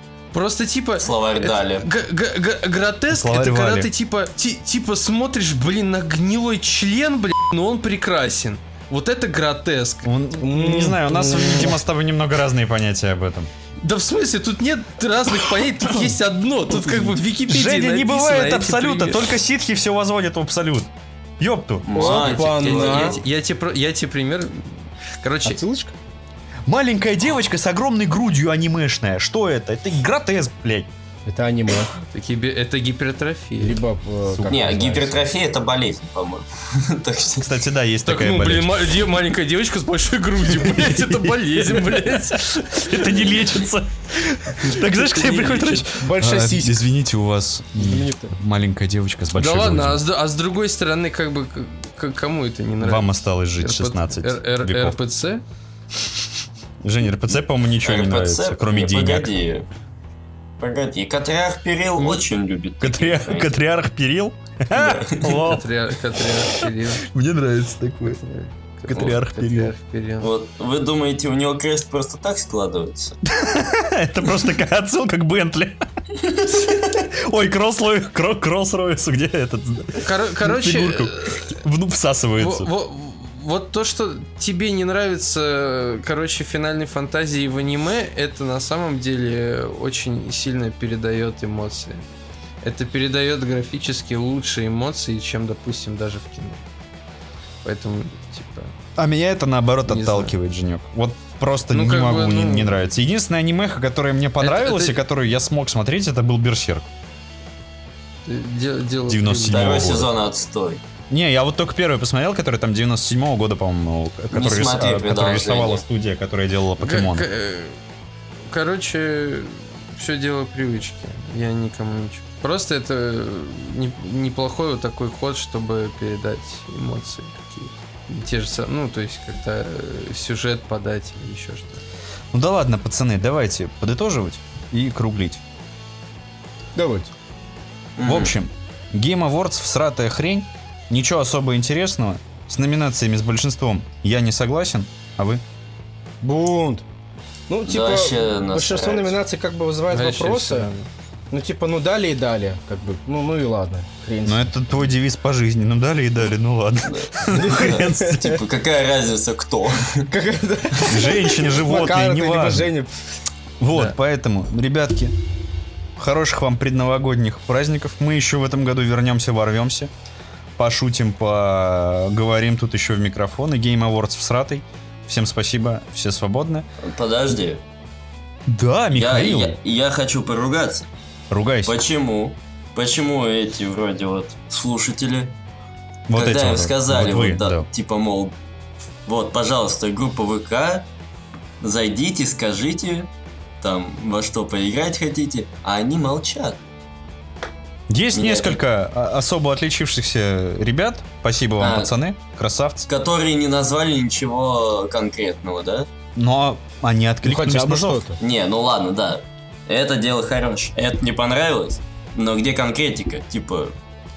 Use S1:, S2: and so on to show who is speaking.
S1: Просто типа.
S2: Словарь
S1: это-
S2: дали.
S1: г- г- г- Гротеск
S3: Словарь
S1: это когда
S3: Вали.
S1: ты типа ти- типа смотришь, блин, на гнилой член, блин, но он прекрасен. Вот это гротеск.
S3: Он- не знаю, у нас, видимо, с тобой немного разные понятия об этом.
S1: Да в смысле, тут нет разных понятий, тут есть одно. Тут как бы в Википедии
S3: Женя, не
S1: написано, а
S3: бывает
S1: эти
S3: абсолюта,
S1: примеры.
S3: только ситхи все возводят в абсолют. Ёпту.
S2: Мантик,
S4: Опа,
S2: ты
S4: на.
S1: Я,
S2: ладно.
S1: те- я тебе про- я тебе пример. Короче,
S4: Отсылочка?
S3: Маленькая девочка с огромной грудью анимешная. Что это? Это гротеск, блядь.
S4: Это аниме.
S1: такие би- это гипертрофия.
S4: Либо... э, как
S2: Не,
S4: это называется?
S2: гипертрофия это болезнь, по-моему. Так что
S3: Кстати, да, есть
S1: Так,
S3: такая
S1: ну,
S3: болезнь.
S1: блин, ма- де- маленькая девочка с большой грудью, блядь, это болезнь, блядь.
S3: Это не лечится. Так знаешь, к тебе
S1: не
S3: приходит
S1: лечится.
S3: врач,
S4: Большая
S3: «А,
S4: сиська.
S3: Извините, у вас м,
S4: Знаменитая.
S3: маленькая девочка с большой
S1: да ладно,
S3: грудью.
S1: а с, д- а с другой стороны, как бы к- к- кому это не нравится?
S3: Вам осталось жить 16
S1: Р- Р-
S3: веков.
S1: РПЦ?
S3: Жень, РПЦ, по-моему, ничего не
S2: РПЦ,
S3: нравится, кроме
S2: не,
S3: денег.
S2: Погоди. Погоди, Катриарх Перил очень любит. такие
S3: Катриарх,
S2: проекты.
S3: Катриарх Перил? Ха, лол.
S1: Патриарх- Патриарх Кирилл.
S3: Мне нравится такое. Патриарх
S1: Вот,
S3: Кирилл.
S1: Патриарх Кирилл.
S2: Вот вы думаете, у него крест просто так складывается?
S3: Это просто такая отсылка к Бентли. Ой, кросс Ройсу, где этот?
S1: Коро- Короче,
S3: Фигурку.
S1: э,
S3: Внук всасывается.
S1: во- во- вот то, что тебе не нравится, короче, финальной фантазии в аниме, это на самом деле очень сильно передает эмоции. Это передает графически лучшие эмоции, чем, допустим, даже в кино. Поэтому, типа,
S3: А меня это наоборот
S1: Не
S3: отталкивает, Женек. Вот просто
S1: Ну,
S3: не
S1: как бы,
S3: могу, не,
S1: ну-
S3: не нравится. Единственная анимеха, которая мне понравилась
S1: это-
S3: и которую я смог смотреть, это был Берсерк.
S1: э, де- дело...
S3: 97.
S2: Второй
S3: года.
S2: сезон отстой.
S3: Не, я вот только первый посмотрел, который там 97-го года, по-моему, который, рис-
S2: смотри
S3: а, который
S2: «Продолжение».
S3: рисовала студия, которая делала
S1: К-
S3: покемон.
S1: к- э, Короче, все дело привычки. Я никому ничего. Просто это э, не- неплохой вот такой ход, чтобы передать эмоции какие-то. Те же самые, ну, то есть, когда э, сюжет подать или еще что-то.
S3: Ну да ладно, пацаны, давайте подытоживать и круглить.
S4: Давайте.
S3: В общем, Game Awards всратая хрень, ничего особо интересного. С номинациями с большинством я не согласен, а вы?
S4: Бунт. Ну, типа,
S2: вообще
S4: большинство
S2: насрать.
S4: номинаций как бы вызывает
S1: Дальше
S4: вопросы.
S1: всё.
S4: Ну, типа, ну далее и далее, как бы. Ну, ну и ладно. Хрен. с
S3: Ну
S4: ним.
S3: это твой девиз по жизни, ну далее и далее, ну ладно. Хрен с ним.
S2: Типа, какая разница кто?
S4: Как это?
S3: Женщины, животные,
S4: Макар это,
S3: не
S4: либо
S3: важно.
S4: Женя.
S3: Вот,
S1: Да.
S3: поэтому, ребятки, хороших вам предновогодних праздников. Мы еще в этом году вернемся, ворвемся. Пошутим, поговорим тут еще в микрофон. И Game Awards всратый. Всем спасибо, все свободны.
S2: Подожди.
S3: Да,
S2: Я,
S3: Михаил,
S2: я, я хочу поругаться.
S3: ругайся.
S2: Почему? Почему эти вроде вот слушатели,
S3: вот
S2: когда
S3: эти
S2: им
S3: вот,
S2: сказали,
S3: вот вы,
S2: вот, да,
S3: да.
S2: типа, мол, вот, пожалуйста, группа ВК, зайдите, скажите, там, во что поиграть хотите, а они молчат.
S3: Есть
S2: Нет.
S3: несколько а, особо отличившихся ребят. Спасибо вам,
S2: А.
S3: пацаны. Красавцы.
S2: Которые не назвали ничего конкретного, да?
S3: Но они
S4: Ну,
S3: откликнулись
S4: хотя бы
S3: на зов.
S4: что-то.
S2: Не, ну ладно, да. Это дело хорош. Это не понравилось. Но где конкретика? Типа,